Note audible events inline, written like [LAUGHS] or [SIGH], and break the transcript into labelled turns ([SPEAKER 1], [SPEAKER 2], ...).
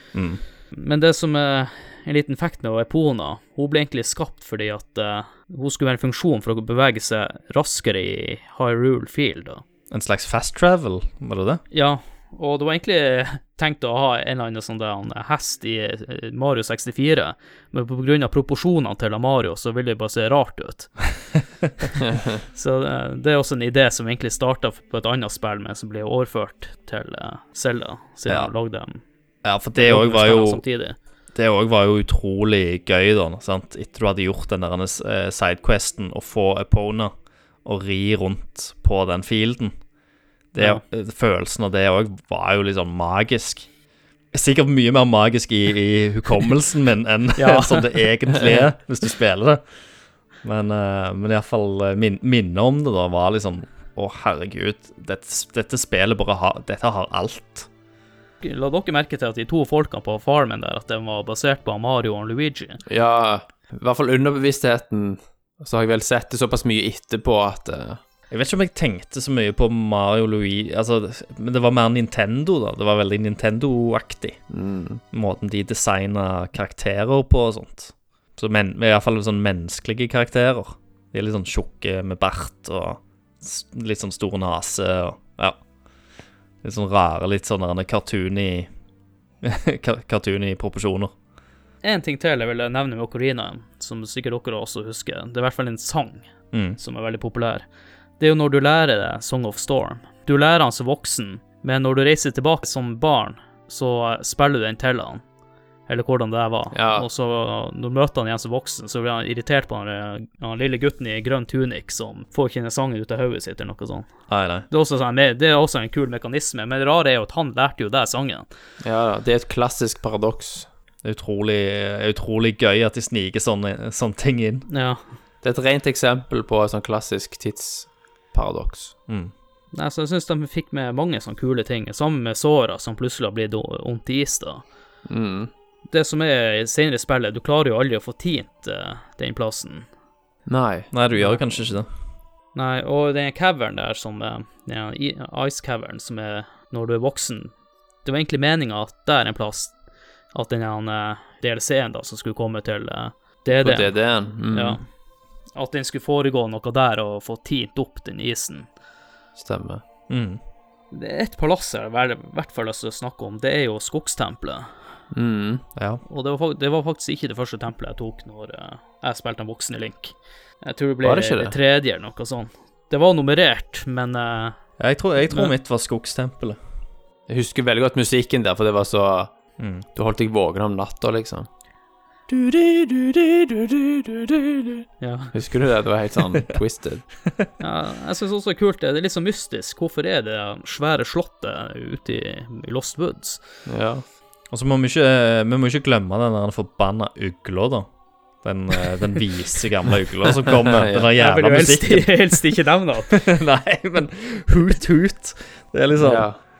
[SPEAKER 1] Mm.
[SPEAKER 2] Men det som er en liten fact med Epona, hun ble egentlig skapt fordi at eh, hun skulle være en funksjon for å bevege seg raskere i Hyrule Field. Da.
[SPEAKER 1] En slags fast travel, var det det?
[SPEAKER 2] Ja, og det var egentlig tenkt å ha en eller annen sånn der, hest i eh, Mario 64, men av proporsjonene til Mario, så ville det bare se rart ut. [LAUGHS] så eh, det er også en idé som egentlig starta på et annet spill, men som ble overført til Selda, siden
[SPEAKER 1] Ja.
[SPEAKER 2] de lagde dem.
[SPEAKER 1] Ja, for det òg var jo
[SPEAKER 2] Samtidig.
[SPEAKER 1] Det òg var jo utrolig gøy, da. Sant? Etter du hadde gjort den der eh, sidequesten, å få Epona og ri rundt på den fielden. Det,
[SPEAKER 2] Ja.
[SPEAKER 1] eh, Følelsen av det òg var jo litt sånn magisk. Sikkert mye mer magisk i, i hukommelsen min enn
[SPEAKER 2] Ja. [LAUGHS]
[SPEAKER 1] som det egentlig er, [LAUGHS] hvis du spiller det. Men, uh, men iallfall min, minnet om det da var liksom Å, herregud, dette, dette spillet bare har Dette har alt.
[SPEAKER 2] La dere merke til at de to folkene på farmen der, at de var basert på Mario og Luigi?
[SPEAKER 3] Ja, i hvert fall underbevisstheten. Så har jeg vel sett det såpass mye etterpå at uh...
[SPEAKER 1] Jeg vet ikke om jeg tenkte så mye på Mario Louis altså, Men det var mer Nintendo, da. Det var veldig Nintendo-aktig.
[SPEAKER 3] mm,
[SPEAKER 1] Måten de designa karakterer på og sånt. Så men, I hvert fall sånn menneskelige karakterer. De er litt sånn tjukke med bart og litt sånn stor nese og ja. Litt sånn rare, litt sånn cartoony Cartoony [LAUGHS] proporsjoner.
[SPEAKER 2] En ting til jeg vil nevne med Ocarina, som sikkert dere også husker. Det er i hvert fall en sang
[SPEAKER 1] Mm.
[SPEAKER 2] som er veldig populær. Det er jo når du lærer deg Song of Storm. Du lærer den som voksen, men når du reiser tilbake som barn, så spiller du den til han. Eller hvordan det var.
[SPEAKER 3] Ja.
[SPEAKER 2] Og så når du møter han igjen som voksen, så blir han irritert på han, eh, han lille gutten i grønn tunik som får ikke den sangen ut av hodet sitt, eller noe sånt.
[SPEAKER 1] Nei, nei.
[SPEAKER 2] Det er, også sånn, det er også en kul mekanisme, men det rare er jo at han lærte jo deg sangen.
[SPEAKER 3] Ja det er et klassisk paradoks.
[SPEAKER 1] Det er utrolig, utrolig gøy at de sniker sånne, sånne ting inn.
[SPEAKER 2] Ja.
[SPEAKER 3] Det er et rent eksempel på et sånn klassisk tidsparadoks.
[SPEAKER 1] Mm.
[SPEAKER 2] Nei, så jeg syns de fikk med mange sånne kule ting, sammen med Sora, som plutselig har blitt ondt i is, da.
[SPEAKER 3] Mm.
[SPEAKER 2] Det som er i senere i spillet, du klarer jo aldri å få tint uh, den plassen.
[SPEAKER 3] Nei.
[SPEAKER 1] Nei, du gjør kanskje ikke det.
[SPEAKER 2] Nei, og den cavern der som er den Ice cavern, som er når du er voksen Det var egentlig meninga at det er en plass At den uh, DLC-en da som skulle komme til eh,
[SPEAKER 3] På
[SPEAKER 2] DD,
[SPEAKER 3] DD-en. Mm.
[SPEAKER 2] ja, at den skulle foregå noe der og få tint opp den isen.
[SPEAKER 3] Stemmer.
[SPEAKER 1] Mm.
[SPEAKER 2] Det er et palass jeg i hvert fall lyst til å snakke om, det er jo Skogstempelet.
[SPEAKER 3] Mm.
[SPEAKER 1] Ja.
[SPEAKER 2] Og det var, det var faktisk ikke det første tempelet jeg tok når eh, jeg spilte en voksen i Link. Jeg tror det ble
[SPEAKER 3] det
[SPEAKER 2] det, tredje eller noe sånt. Det var nummerert, men eh,
[SPEAKER 1] Jeg tror, jeg tror
[SPEAKER 2] Men-
[SPEAKER 1] mitt var Skogstempelet.
[SPEAKER 3] Jeg husker veldig godt musikken der, for det var så
[SPEAKER 1] Mm.
[SPEAKER 3] Du holdt deg våken om natta, liksom.
[SPEAKER 2] ja.
[SPEAKER 3] Husker du det? Det var helt sånn [LAUGHS] twisted.
[SPEAKER 2] ja jeg syns også det er kult, det er litt så mystisk. Hvorfor er det svære slottet ute i, i Lost Woods?
[SPEAKER 3] Ja.
[SPEAKER 1] Og så må vi ikke, vi må ikke glemme den der forbanna ugla, da. Den, eh, den vise, gamle ugla som kommer.
[SPEAKER 3] Ja.
[SPEAKER 1] Den der
[SPEAKER 2] Jeg vil jo helst,
[SPEAKER 1] musikken. [LAUGHS]
[SPEAKER 2] helst ikke nevne det. [LAUGHS]
[SPEAKER 1] Nei, men hut, hut. Det er liksom
[SPEAKER 3] ja.